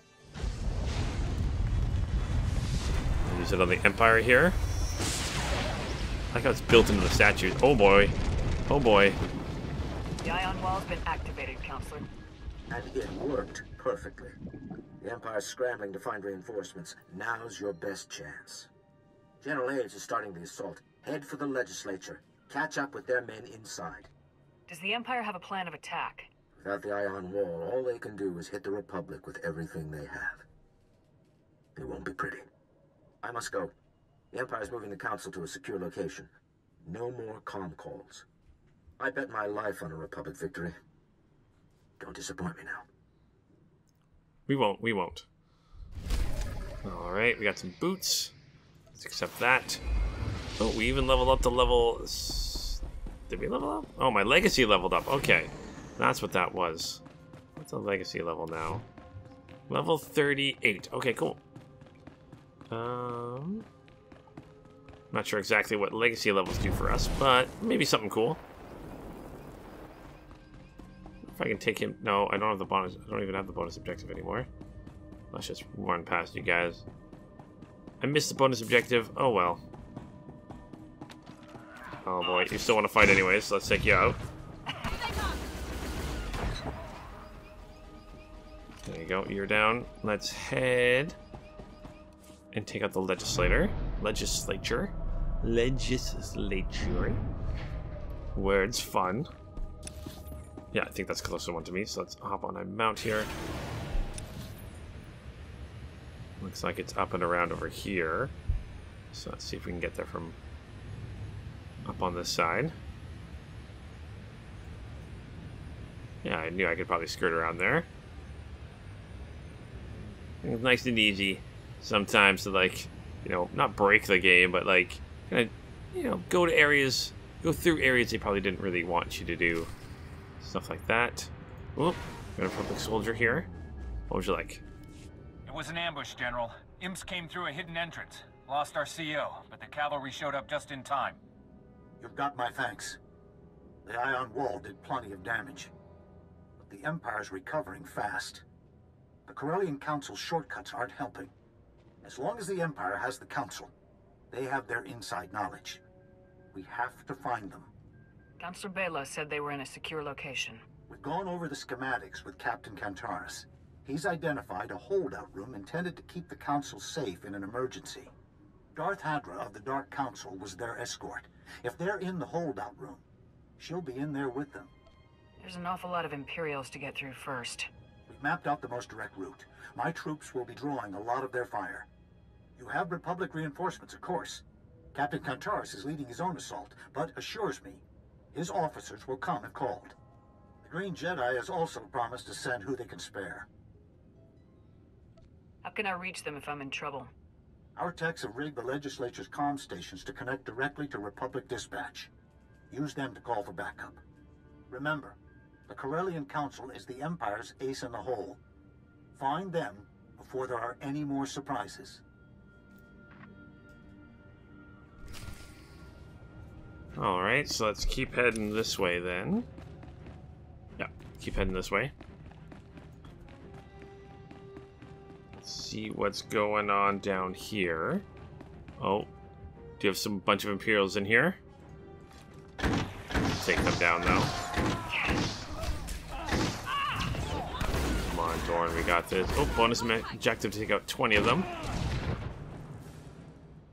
Use it on the Empire here. I like how it's built into the statues. Oh boy. Oh boy. The Ion Wall's been activated, Counselor. And it worked perfectly. The Empire's scrambling to find reinforcements. Now's your best chance. General Age is starting the assault. Head for the legislature. Catch up with their men inside. Does the Empire have a plan of attack? Without the Ion Wall, all they can do is hit the Republic with everything they have. It won't be pretty. I must go. The Empire's moving the Council to a secure location. No more comm calls. I bet my life on a Republic victory. Don't disappoint me now. We won't. We won't. All right, we got some boots. Let's accept that. Oh, we even leveled up to level. Did we level up? Oh, my legacy leveled up. Okay, that's what that was. What's the legacy level now? Level 38. Okay, cool. Um, not sure exactly what legacy levels do for us, but maybe something cool. If I can take him. No, I don't have the bonus. I don't even have the bonus objective anymore. Let's just run past you guys. I missed the bonus objective. Oh well. Oh boy, you still want to fight anyways, so let's take you out. There you go, you're down. Let's head and take out the legislator. Legislature. Legislature. Words fun. Yeah, I think that's closer one to me, so let's hop on a mount here. Looks like it's up and around over here. So let's see if we can get there from up on this side. Yeah, I knew I could probably skirt around there. Nice and easy sometimes to like, you know, not break the game, but like, kind of, you know, go to areas, go through areas they probably didn't really want you to do. Stuff like that. Oh, got a public soldier here. What would you like? It was an ambush, General. Imps came through a hidden entrance. Lost our CO, but the cavalry showed up just in time. You've got my thanks. The Ion Wall did plenty of damage. But the Empire's recovering fast. The Corellian Council's shortcuts aren't helping. As long as the Empire has the Council, they have their inside knowledge. We have to find them. Councilor Bela said they were in a secure location. We've gone over the schematics with Captain Kantaris. He's identified a holdout room intended to keep the Council safe in an emergency. Darth Hadra of the Dark Council was their escort. If they're in the holdout room, she'll be in there with them. There's an awful lot of Imperials to get through first. We've mapped out the most direct route. My troops will be drawing a lot of their fire. You have Republic reinforcements, of course. Captain Kantaris is leading his own assault, but assures me his officers will come if called. The Green Jedi has also promised to send who they can spare. How can I reach them if I'm in trouble? Our techs have rigged the legislature's comm stations to connect directly to Republic Dispatch. Use them to call for backup. Remember, the Corellian Council is the Empire's ace in the hole. Find them before there are any more surprises. Alright, so let's keep heading this way then. Yeah, keep heading this way. Let's see what's going on down here. Oh, do you have some bunch of Imperials in here? Take them down though. Come on, Dorne, we got this. Oh, bonus objective to take out 20 of them.